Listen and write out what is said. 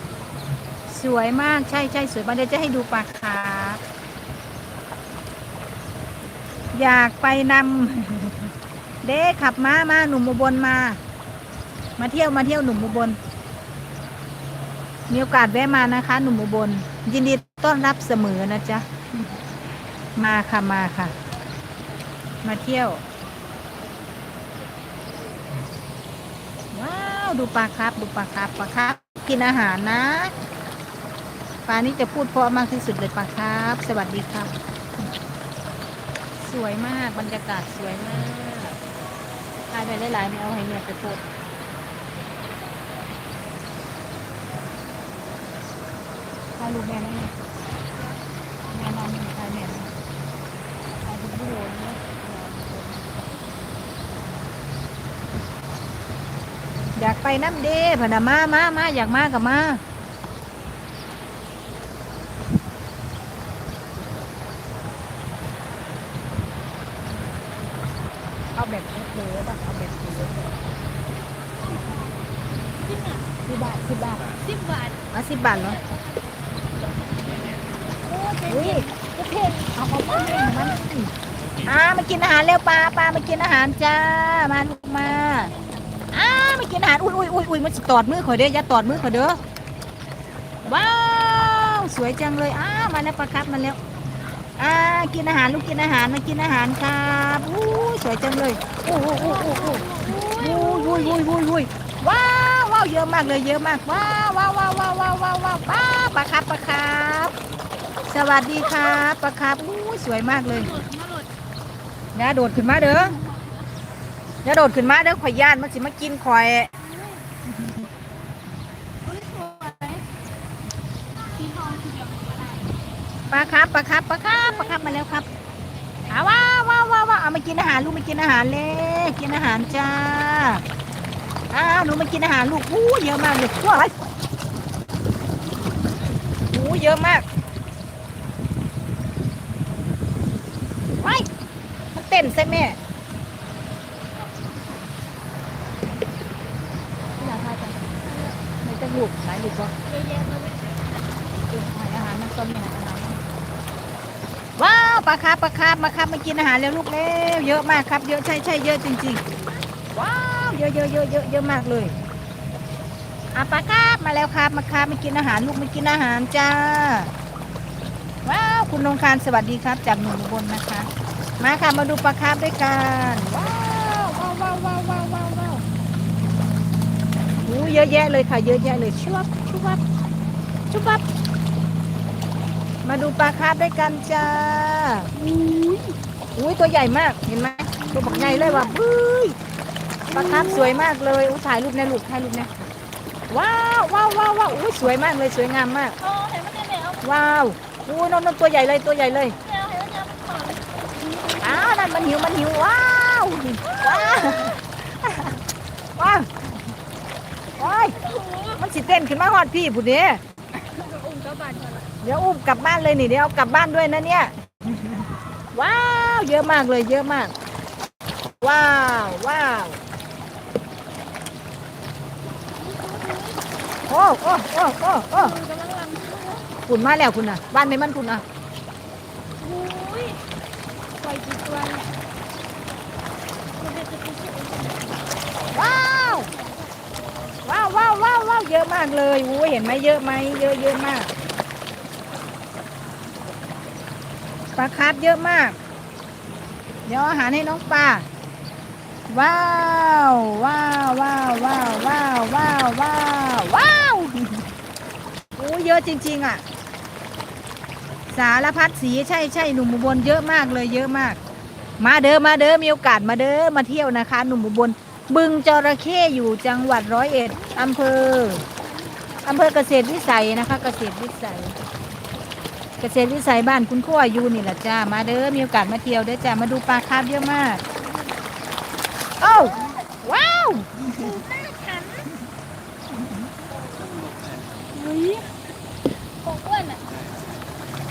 สวยมากใช่ใช่สวยมากเดี๋ยวจะให้ดูปลาคาร์ฟอยากไปนำเด้ขับม้ามาหนุ่มอุบลมา มาเที่ยวมาเที่ยวหนุ่มอุบลมีโอกาสแวะมานะคะ หนุ่มอุบล ยินดีต้อนรับเสมอนะจ๊ะ มาค่ะมาค่ะ มาเที่ยว ว้าว ดูปลาครับ ดูปลาครับปลาครับ กินอาหารนะ ปลานี้จะพูดเพราะมากที่สุดเลยปลาครับ สวัสดีครับ สวยมากบรรยากาศสวยมากถ่ายไปหลายๆไม่เอาให้เนี่ยไปโพดถ่ายรูปแม่นะแม่นอนถ่ายแม่นะถ่ายรูปวิดีโอนะ อยากไป น้ำเด้พะนะมามามาอยากมากับมาเอาแบบเลือป่ะเอาแบบเลือสิบบาทสิบบาทสิบบาทอะสิบบาทเหรอโอ้เจ๊อุ้ยก็เพ่เอาเอาเอาเอามันอ่ามากินอาหารเร็วปลาปลามากินอาหารจ้ามาลูกมาอ่า นานอุ้ยอุ้ยอุ้ยอุ้ยมันตอดมือขอเด้ออย่าตอดมือขอเด้อว้าวสวยจังเลยอ้ามาแล้วปลาครับมาแล้วอ่ากินอาหารลูกกินอาหารมากินอาหารครับอู้สวยจังเลยโอ้โหโอ้โหโอ้โหวุ้ยวุ้ยวุ้ยวุ้ยว้าวว้าวเยอะมากเลยเยอะมากว้าวว้าวว้าวว้าวว้าวว้าวว้าวปลาครับปลาครับสวัสดีครับปลาครับอู้สวยมากเลยนะโดดขึ้นมาเด้อ อย่าโดดขึ้นมาเด้อข่อยย่านมันสิมากินข่อยปลาครับปลาครับปลาครับปลาครับมาแล้วครับอาว้าวว้าวว้าวว้าเอามากินอาหารลูกมากินอาหารเลยกินอาหารจ้าอ้าหนูมากินอาหารลูกอู้เยอะมากเลยว้าวอะไรอู้เยอะมากว้มันเต้นใช่ไหมอยากทานจังไม่ต้อง ลูกหลายลูกก็เยอะแยะเลยอาหารมันต้นมีอาหารว้าวปลาคาปลาคามาครับมากินอาหารเร็วลูกเร็วเยอะมากครับเยอะใช่ใช่เยอะจริงๆว้าวเยอะเยอะเยอะเยอะเยอะมากเลยอะปลาคาร์ฟมาแล้วครับมาครับมากินอาหารลูกมากินอาหารจ้าว้าวคุณนงคารสวัสดีครับจากหนุ่มบลนะคะ มาค่ะมาดูปลาคาร์ฟด้วยกันว้าวว้าวว้าวว้าวว้าวว้าวโอ้เยอะแยะเลยค่ะ เยอะแยะเลยชุบชุบชุบมาดูปลาคาร์ฟด้วยกันจ้าอุ้ยอุ้ยตัวใหญ่มากเห็นไหมตัวบักใหญ่เลยว่ะเฮ้ยปลาคาร์ฟสวยมากเลยอุ้ยถ่ายรูปในลูกถ่ายรูปนะว้าวว้าวว้าวว้าวอุ้ยสวยมากเลยสวยงามมากโอ้เห็นมันจะเหนียวว้าวอุ้ยนนนตัวใหญ่เลยตัวใหญ่เลยเหนียวเห็นมันจะต่อยอ้าวนั่นมันหิวมันหิวว้าวว้าว ว้าวว้ายมันสิเต้นขึ้นมาฮอดพี่ผู้เดียอุ้มเจ้าบาทก่อนละเดี๋ยวอุ้มกลับบ้านเลยนี่เดี๋ยวเอากลับบ้านด้วยนะเนี่ย ว้าว เยอะมากเลยเยอะมาก ว้าวว้าวโอ้โอ้โอ้โอ้โอ้กำลังลังคุณมาแล้วคุณอะบ้านไม่มันคุณอะอุ้ยปล่อยกี่ตัวเนี่ยมันจะจะจะจะว้าวว้ เยอะมากเลยอู้เห็นไหมเยอะไหมเยอะเยอะมากปลาคาร์ฟเยอะมาก เดี๋ยวอาหารให้น้องปลาว้าวว้าวว้าวว้าวว้าวว้าวว้าวว้าวโอ้เยอะจริง ๆ อะ สารพัดสีใช่ใช่หนุ่มอุบลเยอะมากเลยเยอะมาก มาเด้อมาเด้อมีโอกาสมาเด้อมาเที่ยวนะคะ หนุ่มอุบลบึงจระเข้อยู่จังหวัดร้อยเอ็ดอำเภอ อำเภอเกษตรวิสัยนะคะ เกษตรวิสัย เกษตรวิสัยบ้านคุณขั้วอยู่นี่แหละจ้า มาเด้อ มีโอกาสมาเที่ยวเด้อจ้า มาดูปลาคาร์ฟเยอะมาก โอ้วว้าว